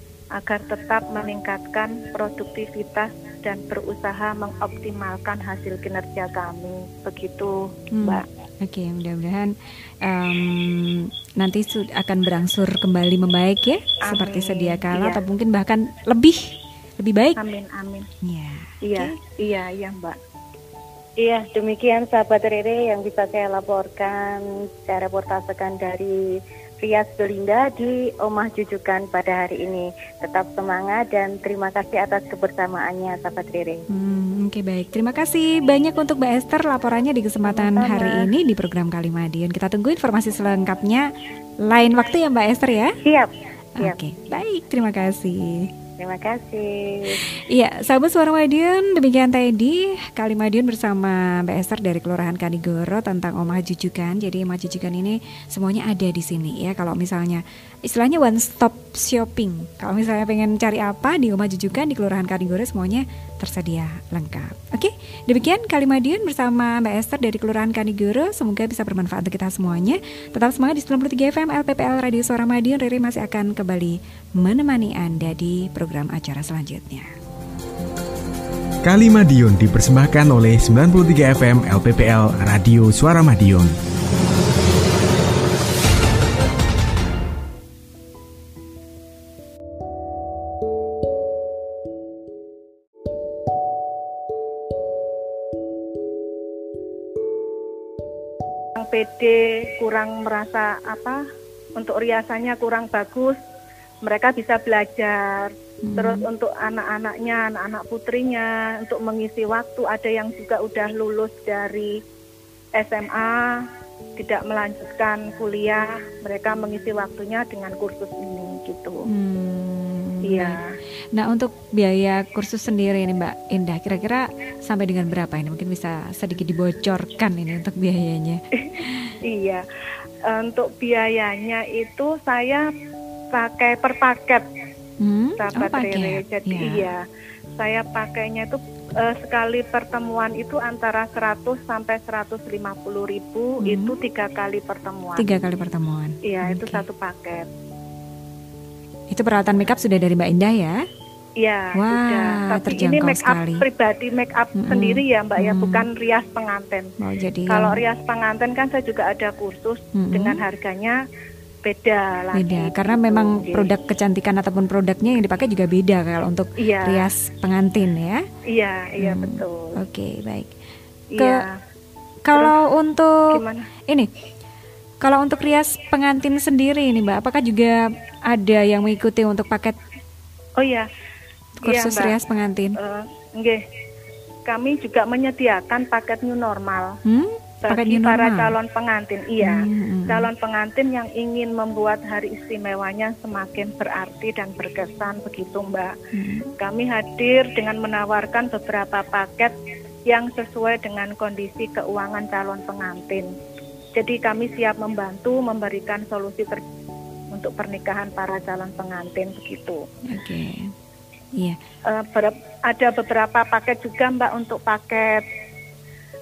agar tetap meningkatkan produktivitas dan berusaha mengoptimalkan hasil kinerja kami begitu hmm. mbak. Oke, okay, mudah-mudahan um, nanti akan berangsur kembali membaik ya, amin. seperti sedia kala iya. atau mungkin bahkan lebih lebih baik. Amin, amin. Ya. Iya, okay. iya, iya, Mbak. Iya, demikian sahabat Rere yang bisa saya laporkan secara reportasekan dari Rias Belinda di Omah Jujukan pada hari ini. Tetap semangat dan terima kasih atas kebersamaannya sahabat Rere. Hmm, Oke okay, baik, terima kasih banyak untuk Mbak Esther laporannya di kesempatan Sama. hari ini di program Kalimadion. Kita tunggu informasi selengkapnya lain waktu ya Mbak Esther ya. Siap. siap. Oke, okay, baik, terima kasih. Terima kasih. Iya, sahabat suara Madiun, demikian tadi kali Madiun bersama Mbak Esther dari Kelurahan Kanigoro tentang Omah Jujukan. Jadi Omah Jujukan ini semuanya ada di sini ya. Kalau misalnya istilahnya one stop shopping. Kalau misalnya pengen cari apa di Omah Jujukan di Kelurahan Kanigoro semuanya tersedia lengkap. Oke, demikian kali Madiun bersama Mbak Esther dari Kelurahan Kanigoro. Semoga bisa bermanfaat untuk kita semuanya. Tetap semangat di 93 FM LPPL Radio Suara Madiun. Riri masih akan kembali menemani Anda di program acara selanjutnya. Kali Madiun dipersembahkan oleh 93 FM LPPL Radio Suara Madiun. PD kurang merasa apa untuk riasannya kurang bagus mereka bisa belajar Hmm. Terus untuk anak-anaknya, anak-anak putrinya untuk mengisi waktu ada yang juga udah lulus dari SMA tidak melanjutkan kuliah, mereka mengisi waktunya dengan kursus ini gitu. Hmm, iya. Nah untuk biaya kursus sendiri ini Mbak Indah, kira-kira sampai dengan berapa ini? Mungkin bisa sedikit dibocorkan ini untuk biayanya. iya, untuk biayanya itu saya pakai per paket hmm? sahabat oh, Rere. Jadi ya. iya, saya pakainya itu uh, sekali pertemuan itu antara 100 sampai 150 ribu hmm. itu tiga kali pertemuan. Tiga kali pertemuan. Iya okay. itu satu paket. Itu peralatan makeup sudah dari Mbak Indah ya? Iya Wah, sudah. Tapi ini make up sekali. pribadi make up mm -hmm. sendiri ya Mbak mm -hmm. ya, bukan rias pengantin. Oh, jadi Kalau rias pengantin kan saya juga ada kursus mm -hmm. dengan harganya beda lagi. Beda karena memang okay. produk kecantikan ataupun produknya yang dipakai juga beda kalau untuk iya. rias pengantin ya. Iya, iya hmm. betul. Oke, okay, baik. Ke iya. kalau Terus, untuk gimana? ini Kalau untuk rias pengantin sendiri ini Mbak, apakah juga ada yang mengikuti untuk paket Oh iya. kursus iya, Mbak. rias pengantin? Nggih. Kami juga menyediakan paket new normal Hmm? Paket bagi new para normal? calon pengantin. Iya. Hmm, hmm, hmm. Calon pengantin yang ingin membuat hari istimewanya semakin berarti dan berkesan begitu, Mbak. Hmm. Kami hadir dengan menawarkan beberapa paket yang sesuai dengan kondisi keuangan calon pengantin. Jadi kami siap membantu memberikan solusi ter- untuk pernikahan para calon pengantin begitu. Oke. Iya. Eh, ber- ada beberapa paket juga Mbak untuk paket